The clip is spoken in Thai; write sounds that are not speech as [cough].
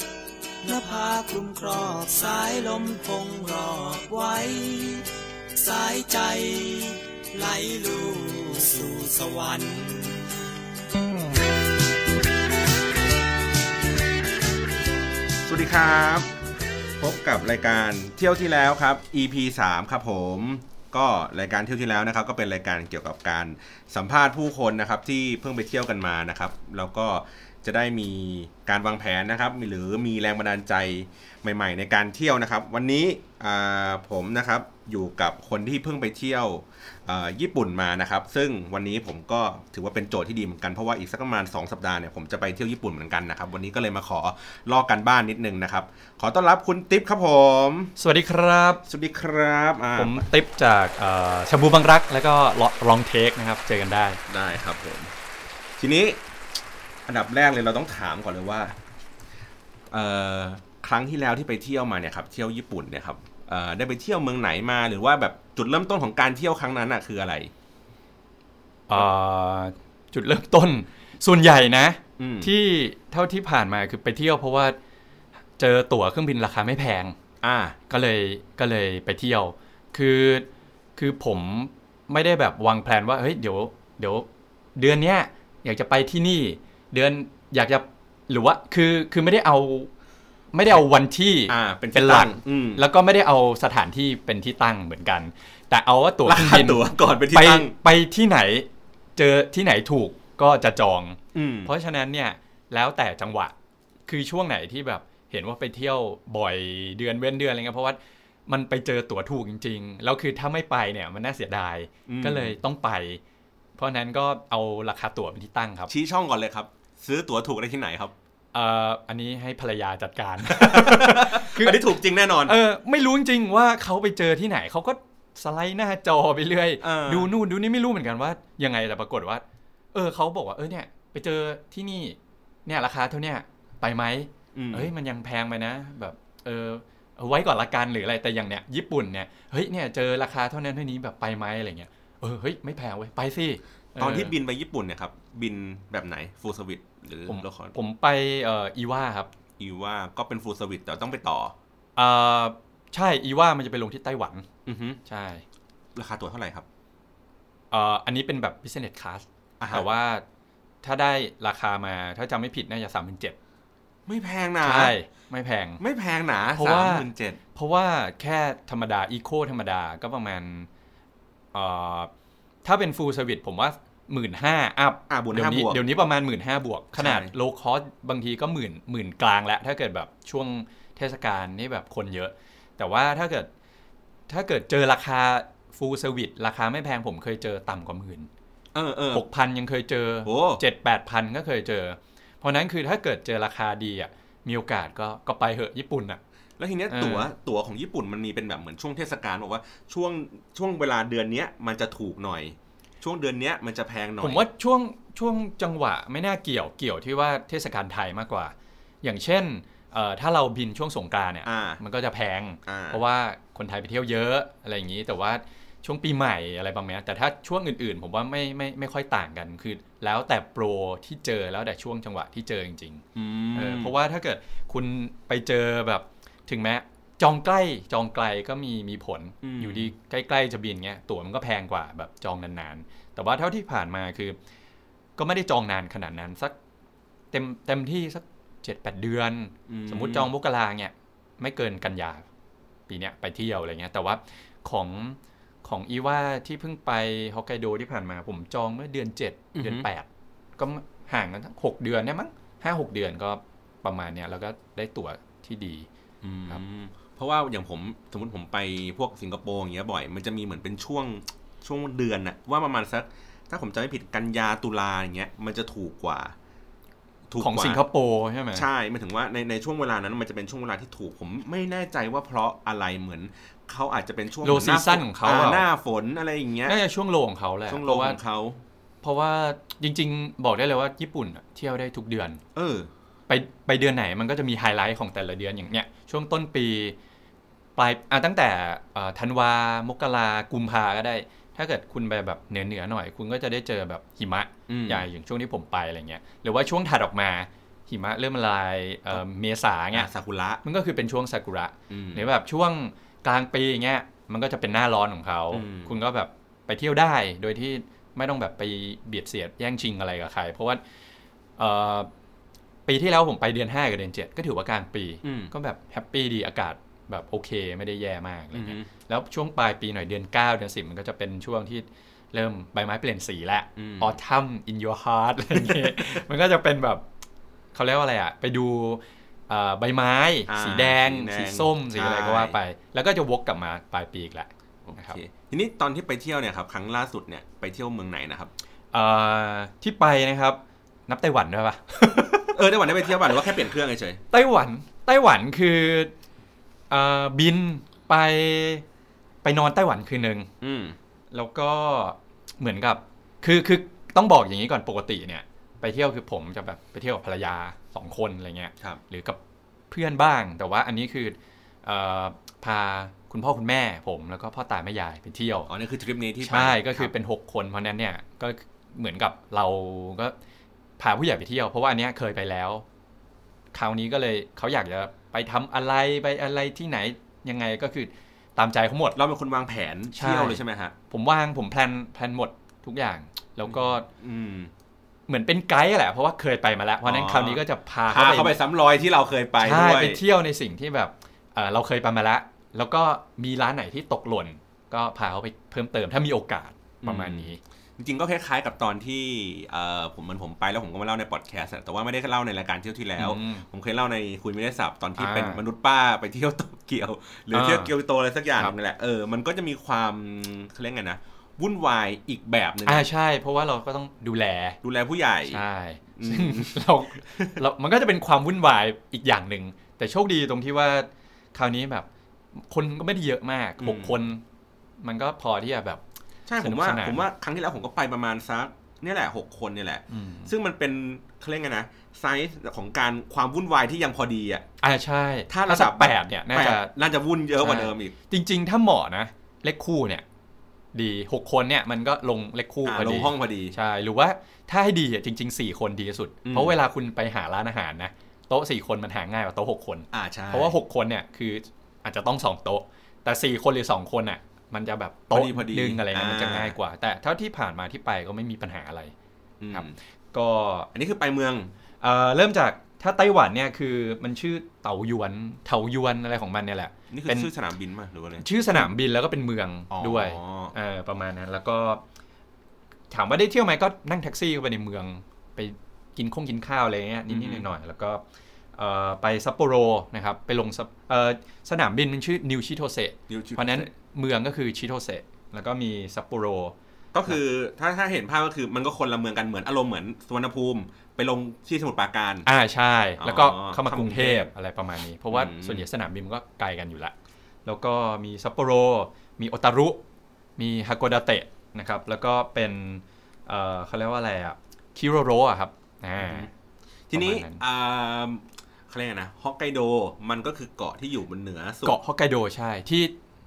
นภาคลุมครอบสายลมพงรอบไว้ สายใจ ไหลลูสู่สวรรค์ สวัสดีครับ พบกับรายการเที่ยวที่แล้วครับ EP 3ครับผม ก็รายการเที่ยวที่แล้วนะครับ ก็เป็นรายการเกี่ยวกับการสัมภาษณ์ผู้คนนะครับ ที่เพิ่งไปเที่ยวกันมานะครับ แล้วก็จะได้มีการวางแผนนะครับ หรือมีแรงบันดาลใจใหม่ ๆ ในการเที่ยวนะครับ วันนี้อ่าผมนะครับอยู่กับคนที่เพิ่งไปเที่ยวเอ่อญี่ปุ่นมานะครับ ซึ่งวันนี้ผมก็ถือว่าเป็นโจทย์ที่ดีเหมือนกันเพราะว่าอีกสักประมาณ 2 สัปดาห์เนี่ยผมจะไปเที่ยวญี่ปุ่นเหมือนกันนะครับ วันนี้ก็เลยมาขอลอกกันบ้านนิดนึงนะครับ ขอต้อนรับคุณติ๊บครับผม สวัสดีครับ สวัสดีครับอ่า ผมติ๊บจากเอ่อชมพูบางรัก แล้วก็ลองเทคนะครับ เจอกันได้ ได้ครับผม ทีนี้อันดับแรกเลยเราต้องถามก่อนเลยว่าเอ่อครั้งที่แล้วที่ไปเที่ยวมาเนี่ยครับ เที่ยวญี่ปุ่นเนี่ยครับเอ่อได้ไปเที่ยวเมืองไหนมาหรือว่าแบบจุดเริ่มต้นของการเที่ยวครั้งนั้นอะคืออะไร เอ่อจุดเริ่มต้นส่วนใหญ่นะ อืม ที่เท่าที่ผ่านมาคือไปเที่ยวเพราะว่าเจอตั๋วเครื่องบินราคาไม่แพง อ่า ก็เลยก็เลยไปเที่ยว คือคือผมไม่ได้แบบวางแผนว่าเฮ้ยเดี๋ยวเดี๋ยวเดือนเนี้ยอยากจะไปที่นี่ เดือนอยากจะหรือว่าคือคือไม่ได้เอาไม่ได้เอาวันที่ อ่าเป็นที่ หลั ตั้ ก งอืม แล้วก็ไม่ได้เอาสถานที่เป็นที่ตั้งเหมือนกัน แต่เอาว่าตั๋ว รา เครื่อง คา บิน ตั๋วก่อนไปนที่ ไป ตั้ง ไปที่ไหน เจอที่ไหนถูกก็จะจอง อืม เพราะฉะนั้นเนี่ยแล้วแต่จังหวะคือช่วงไหนที่แบบเห็นว่าไปเที่ยวบ่อยเดือนเว้นเดือนอะไรเงี้ยเพราะว่ามันไปเจอตั๋วถูกจริง ๆ แล้วคือถ้าไม่ไปเนี่ยมันน่าเสียดายก็เลยต้องไป เพราะฉะนั้นก็เอาราคาตั๋วเป็นที่ตั้งครับ ชี้ช่องก่อนเลยครับ ซื้อตั๋วถูกได้ที่ไหนครับ เอ่ออันนี้ให้ภรรยาจัด [laughs] การ อันนี้ถูกจริงแน่นอน เออไม่รู้จริงๆว่าเขาไปเจอที่ไหนเขาก็สไลด์หน้าจอไปเรื่อย เออ ดูนู่นดูนี่ไม่รู้เหมือนกันว่ายังไงแต่ปรากฏว่า เออเขาบอกว่าเออเนี่ย ไปเจอที่นี่เนี่ยราคาเท่าเนี้ยไปไหม ม เฮ้ยมันยังแพงไปนะ แบบเออเอาไว้ก่อนละกันหรืออะไรแต่อย่างเนี้ยญี่ปุ่นเนี่ยเฮ้ยเนี่ยเจอราคาเท่านั้นเท่านี้แบบไปไหมอะไรเงี้ยเออเฮ้ยไม่แพงเว้ยไปสิ ตอนที่ เ บินไปญี่ปุ่นเนี่ยครับ บินแบบไหนฟูลสวิตหรือ ผม ละคร ผมไปเอ่ออีว่าครับ อีว่าก็เป็นฟูลสวิตแต่ต้องไปต่อ เอ่อใช่อีว่ามันจะไปลงที่ไต้หวัน อือฮึ ใช่ ราคาตั๋วเท่าไหร่ครับ เอ่ออันนี้เป็นแบบ business class อ่าฮะ แต่ว่าถ้าได้ราคามาถ้าจำไม่ผิดน่าจะสามพันเจ็ด ไม่แพงนะ ใช่ไม่แพง ไม่แพงนะ เพราะ สา ว่า มหมื่นเจ็ด เพราะว่าแค่ธรรมดาอีโคธรรมดาก็ประมาณเอ่อถ้าเป็นฟูลเซอร์วิสผมว่าหมื่นห้าอัพ อ่ะบวก เดี๋ย ห้าว นี้ บวก เดี๋ยวนี้ประมาณหมื่นห้าบวก ขนาด ใช่ โลคอสบางทีก็หมื่นหมื่นกลางแล้ว ถ้าเกิดแบบช่วงเทศกาลนี่แบบคนเยอะ แต่ว่าถ้าเกิดถ้าเกิดเจอราคาฟูลเซอร์วิสราคาไม่แพงผมเคยเจอต่ำกว่าหมื่น เออเออ หกพันยังเคยเจอ โอ้ เจ็ดแปดพันก็เคยเจอ เพราะนั้นคือถ้าเกิดเจอราคาดีอ่ะมีโอกาสก็ก็ไปเหอะญี่ปุ่นอ่ะ แล้วทีเนี้ย เออ ตั๋วตั๋วของญี่ปุ่นมันมีเป็นแบบเหมือนช่วงเทศกาลบอกว่าช่วงช่วงเวลาเดือนเนี้ยมันจะถูกหน่อย ช่วงเดือนเนี้ยมันจะแพงหน่อย ผมว่าช่วงช่วงจังหวะไม่น่าเกี่ยวเกี่ยวที่ว่าเทศกาลไทยมากกว่า อย่างเช่นเอ่อถ้าเราบินช่วงสงกรานต์เนี่ย อ่า มันก็จะแพง อ่า เพราะว่าคนไทยไปเที่ยวเยอะอะไรอย่างนี้ แต่ว่าช่วงปีใหม่อะไรประมาณนี้แต่ถ้าช่วงอื่นๆ ผมว่าไม่ไม่ไม่ค่อยต่างกันคือ แล้วแต่โปรที่เจอแล้วแต่ช่วงจังหวะที่เจอจริง อื ๆเออ ม เพราะว่าถ้าเกิดคุณไปเจอแบบถึงแม้จองใกล้จองไกลก็มีมีผลอยู่ดีใกล้ๆจะบินเงี้ยตั๋วมันก็แพงกว่าแบบจองนานๆ แต่ว่าเท่าที่ผ่านมาคือ ก็ไม่ได้จองนานขนาดนั้นสักเต็มเต็มที่สักเจ็ดแปดเดือน อื สมมุติจองมกราเนี่ยไม่เกินกันยาปีเนี้ยไปเที่ยวอะไรเงี้ยแต่ว่าของของอีว่าที่เพิ่งไปฮอกไกโดที่ผ่านมาผมจองเมื่อเดือน 7 เดือน 8 ก็ห่างกันทั้งหกเดือนเนี่ยมั้งห้าหกเดือนก็ประมาณเนี้ยแล้วก็ได้ตั๋วที่ดี อืม ครับ เพราะว่าอย่างผมสมมติผมไปพวกสิงคโปร์อย่างเงี้ยบ่อย มันจะมีเหมือนเป็นช่วงช่วงเดือนนะว่าประมาณสัก ถ้าผมจำไม่ผิดกันยาตุลาอย่างเงี้ยมันจะถูกกว่า ถูก ของ กว่า สิงคโปร์ใช่ไหม ใช่หมายถึงว่าในในช่วงเวลานั้นมันจะเป็นช่วงเวลาที่ถูกผมไม่แน่ใจว่าเพราะอะไรเหมือนเขาอาจจะเป็นช่วง Low หน้า season ฝ ของเขา อ่ อะ หน้าฝนอะไรอย่างเงี้ย น่าจะช่วงโลของเขาแหละ ช่วง เพ โล ราะว่า ของเขา เพราะว่าจริง ๆ บอกได้เลยว่าญี่ปุ่นอะเที่ยวได้ทุกเดือน เออ ไปไปเดือนไหนมันก็จะมีไฮไลท์ของแต่ละเดือนอย่างเนี้ยช่วงต้นปีปลายอ่ะตั้งแต่เอ่อธันวามกรากุมภาก็ได้ ถ้าเกิดคุณไปแบบเหนือเหนือๆหน่อย คุณก็จะได้เจอแบบหิมะ อืม ใหญ่อย่างช่วงที่ผมไปอะไรเงี้ยหรือว่าช่วงถัดออกมาหิมะเริ่มละลายเอ่อเมษาเงี้ย ซากุระ มันก็คือเป็นช่วงซากุระ อืม หรือแบบช่วงกลางปีอย่างเงี้ยมันก็จะเป็นหน้าร้อนของเขา อืม คุณก็แบบไปเที่ยวได้ โดยที่ไม่ต้องแบบไปเบียดเสียดแย่งชิงอะไรกับใคร เพราะว่าเอ่อปีที่แล้วผมไปเดือน 5 กับเดือน 7 ก็ถือว่ากลางปี อืม ก็แบบแฮปปี้ดีอากาศแบบโอเค ไม่ได้แย่มากอะไร อืม เงี้ยแล้วช่วงปลายปีหน่อยเดือน 9 เดือน 10 มันก็จะเป็นช่วงที่เริ่มใบไม้เปลี่ยนสีแล้ว อืม autumn in your heart อะไรอย่าง [laughs] เงี้ย มันก็จะเป็นแบบเขาเรียกว่าอะไรอ่ะ ไปดูเอ่อใบไม้ อ่า สีแดง สีแดง สีส้ม สีอะไร ใช่ ก็ว่าไป แล้วก็จะวกกลับมาปลายปีอีกแหละ โอ นะ เค ครับ ทีนี้ตอนที่ไปเที่ยวเนี่ยครับครั้งล่าสุดเนี่ยไปเที่ยวเมืองไหนนะครับ เอ่อที่ไปนะครับ นับไต้หวันด้วยปะ เออไต้หวันได้ไปเที่ยวป่ะหรือว่าแค่เปลี่ยนเครื่องเฉย ไต้หวัน ไต้หวันคือเอ่อบินไปไปนอนไต้หวันคืนหนึ่ง ๆอืม แล้วก็เหมือนกับ คือคือต้องบอกอย่างนี้ก่อนปกติเนี่ย ไปเที่ยวคือผมจะแบบไปเที่ยวกับภรรยาสองคนอะไรเงี้ย ครับ หรือกับเพื่อนบ้าง แต่ว่าอันนี้คือเออพาคุณพ่อคุณแม่ผมแล้วก็พ่อตาแม่ยายไปเที่ยว อ๋อนี่คือทริปนี้ที่ไป ใช่ก็คือ รับ เป็น 6 คนเพราะฉะนั้นเนี่ยก็เหมือนกับเราก็พาผู้ใหญ่ไปเที่ยว เพราะว่าอันเนี้ยเคยไปแล้ว คราวนี้ก็เลยเขาอยากจะไปทำอะไรไปอะไรที่ไหนยังไงก็คือตามใจเขาหมด เราเป็นคนวางแผน ใช่ เที่ยวเลยใช่ไหมฮะ ผมว่างผมแพลนแพลนหมดทุกอย่าง แล้วก็ อืม เหมือนเป็นไกด์แหละเพราะว่าเคยไปมาแล้วเพราะฉะนั้น อ๋อ คราวนี้ก็จะพา พาเขาไปซ้ำรอยที่เราเคยไปด้ใช่วย ไปเที่ยวในสิ่งที่แบบเอ่อเราเคยไปมาแล้ว แล้วก็มีร้านไหนที่ตกหล่น ก็พาเขาไปเพิ่มเติมถ้ามีโอกาสประมาณนี้ จริงๆก็คล้ายๆกับตอนที่เอ่อผมเหมันผมไปแล้วผมก็มาเล่าในพอดแคสต์อะแต่ว่าไม่ได้เล่าในรายการเที่ยวที่แล้ว อืม ผมเคยเล่าในคุยไม่ได้สับตอนที่ อ่า เป็นมนุษย์ป้าไปเที่ยวโตเกียว หรือเที่ยวเกียวโตอะไรสักอย่าง ครับ นั่นแหละเออมันก็จะมีความเขาเรียกไงนะวุ่นวายอีกแบบหนึ่ง อ่าใช่ เพราะว่าเราก็ต้องดูแล ดูแลผู้ใหญ่ ใช่ [laughs] อืม ซึ่งเราเรามันก็จะเป็นความวุ่นวายอีกอย่างหนึ่ง แต่โชคดีตรงที่ว่าคราวนี้แบบ คนก็ไม่ได้เยอะมากหกคน มันก็พอที่จะแบบ ใช่ [laughs] ส ผ นุ ม ก ว่า สนาน ผมว่าครั้งที่แล้วผมก็ไปประมาณสักเนี่ยแหละหกคนเนี่ยแหละ อืม ซึ่งมันเป็นเขาเรียกไงนะไซส์ของการความวุ่นวายที่ยังพอดีอ่ะ อ่าใช่ ถ้า ระ ระดั ดับบ แปดเนี่ยน่าจะ แปดน่าจะวุ่นเยอะกว่าเดิมอีก จริงๆ ถ้าเหมาะนะ เลขคู่เนี่ย ดีหกคนเนี่ย มันก็ลงเลขคู่ อ่า พอ ล ดี งห้องพอดี ใช่ หรือว่าถ้าให้ดีอ่ะจริง ๆ 4 คนดีที่สุด อืม เพราะเวลาคุณไปหาร้านอาหารนะ โต๊ะ 4 คนมันหาง่ายกว่าโต๊ะ 6 คน อ่าใช่ เพราะว่า 6 คนเนี่ย คืออาจจะต้อง 2 โต๊ะ แต่ 4 คนหรือ 2 คนอ่ะ มันจะแบบโต๊ะดึงอะไรเงี้ยมันจะง่ายกว่า แต่เท่าที่ผ่านมาที่ไปก็ไม่มีปัญหาอะไร อืม ครับ ก็ อันนี้คือไปเมือง เอ่อเริ่มจากถ้าไต้หวันเนี่ยคือมันชื่อเตาหยวนเถาหยวนอะไรของมันเนี่ยแหละ นี่คื เป็ อน ชื่อสนามบินมาหรือว่าอะไร ชื่อสนามบินแล้วก็เป็นเมือง อ๋อ ด้วย เออประมาณนั้นแล้วก็ ถามว่าได้เที่ยวไหมก็นั่งแท็กซี่เข้าไปในเมือง ไปกินคงกินข้าวอะไรเงี้ยนิดๆหน่อยๆแล้วก็เอ่อไปซัปโปโรนะครับ ไปลงซัปเอ่อสนามบินมันชื่อนิวชิโตเซ นิวชิ เพราะฉะนั้นเมืองก็คือชิโตเซแล้วก็มีซัปโปโร ก็คือถ้าถ้าเห็นภาพก็คือมันก็คนละเมืองกันเหมือนอารมณ์เหมือนสุวรรณภูมิไปลงที่สมุทรปราการ อ่าใช่ อ๋อ แล้วก็เข้ามากรุงเทพอะไรประมาณนี้ เพราะว่า อืม ส่วนใหญ่สนามบินมันก็ไกลกันอยู่ละ แล้วก็มีซัปโปโร มีโอตารุ มีฮาโกดาเตะนะครับ แล้วก็เป็นเอ่อเขาเรียกว่าอะไรอ่ะคิโรโรอะครับอ่า ทีนี้ ประมาณนั้น อ่าเขาเรียกไงนะฮอกไกโดมันก็คือเกาะที่อยู่บนเหนือสุด เกาะฮอกไกโดใช่ ที่